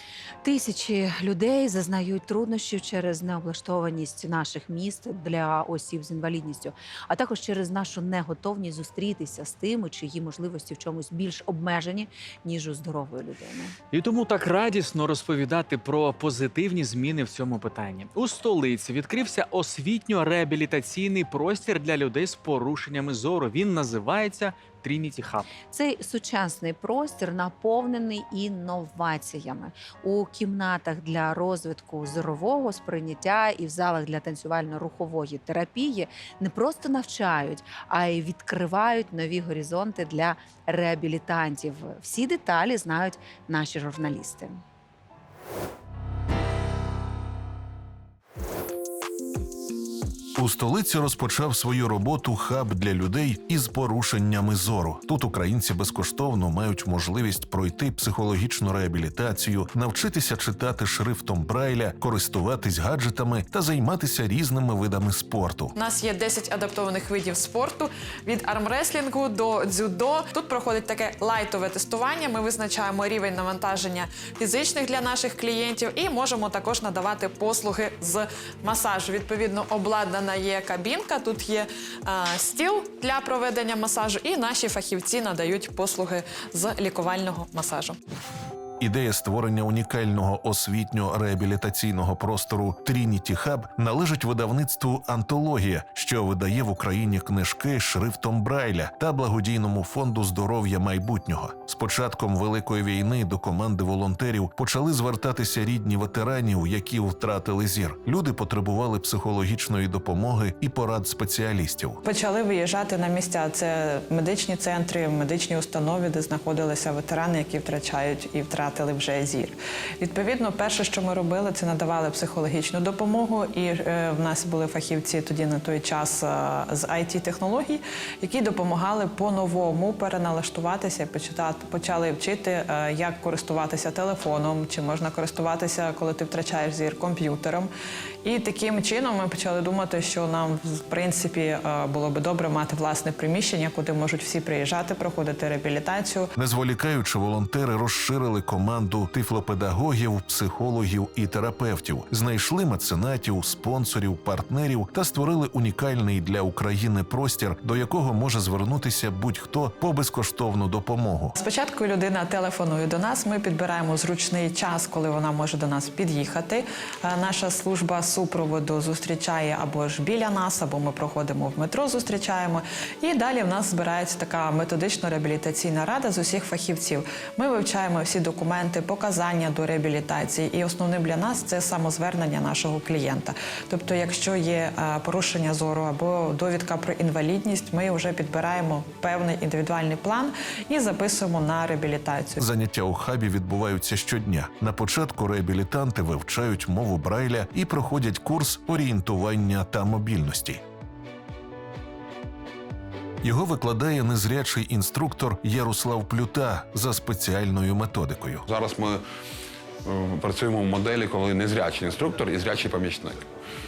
Тисячі людей зазнають труднощів через необлаштованість наших міст для осіб з інвалідністю, а також через нашу неготовність зустрітися з тими, чиї можливості в чомусь більш обмежені ніж у здорової людини. І тому так радісно розповідати про позитивні зміни в цьому питанні. У столиці відкрився освітньо-реабілітаційний простір для людей з порушеннями зору. Він називається Trinity Hub. Цей сучасний простір наповнений інноваціями у кімнатах для розвитку зорового сприйняття і в залах для танцювально-рухової терапії не просто навчають, а й відкривають нові горизонти для реабілітантів. Всі деталі знають наші журналісти. У столиці розпочав свою роботу хаб для людей із порушеннями зору. Тут українці безкоштовно мають можливість пройти психологічну реабілітацію, навчитися читати шрифтом Брайля, користуватись гаджетами та займатися різними видами спорту. У нас є 10 адаптованих видів спорту від армреслінгу до дзюдо. Тут проходить таке лайтове тестування. Ми визначаємо рівень навантаження фізичних для наших клієнтів і можемо також надавати послуги з масажу. Відповідно, обладнана є кабінка. Тут є е, стіл для проведення масажу, і наші фахівці надають послуги з лікувального масажу. Ідея створення унікального освітньо-реабілітаційного простору Trinity Hub належить видавництву Антологія, що видає в Україні книжки шрифтом Брайля та благодійному фонду здоров'я майбутнього. З початком великої війни до команди волонтерів почали звертатися рідні ветеранів, які втратили зір. Люди потребували психологічної допомоги і порад спеціалістів. Почали виїжджати на місця. Це медичні центри, медичні установи, де знаходилися ветерани, які втрачають і втратили вже зір. Відповідно, перше, що ми робили, це надавали психологічну допомогу. І е, в нас були фахівці тоді на той час е, з it технологій які допомагали по-новому переналаштуватися і почали вчити, е, як користуватися телефоном, чи можна користуватися, коли ти втрачаєш зір комп'ютером. І таким чином ми почали думати, що нам в принципі було би добре мати власне приміщення, куди можуть всі приїжджати, проходити реабілітацію. Не зволікаючи, волонтери розширили команду тифлопедагогів, психологів і терапевтів, знайшли меценатів, спонсорів, партнерів та створили унікальний для України простір, до якого може звернутися будь-хто по безкоштовну допомогу. Спочатку людина телефонує до нас. Ми підбираємо зручний час, коли вона може до нас під'їхати. Е, Наша служба супроводу зустрічає або ж біля нас, або ми проходимо в метро, зустрічаємо. І далі в нас збирається така методично-реабілітаційна рада з усіх фахівців. Ми вивчаємо всі документи, показання до реабілітації. І основним для нас це самозвернення нашого клієнта. Тобто, якщо є е, порушення зору або довідка про інвалідність, ми вже підбираємо певний індивідуальний план і записуємо на реабілітацію. Заняття у хабі відбуваються щодня. На початку реабілітанти вивчають мову Брайля і проходять курс орієнтування та мобільності. Його викладає незрячий інструктор Ярослав Плюта за спеціальною методикою. Зараз ми е, працюємо в моделі, коли незрячий інструктор і зрячий помічник.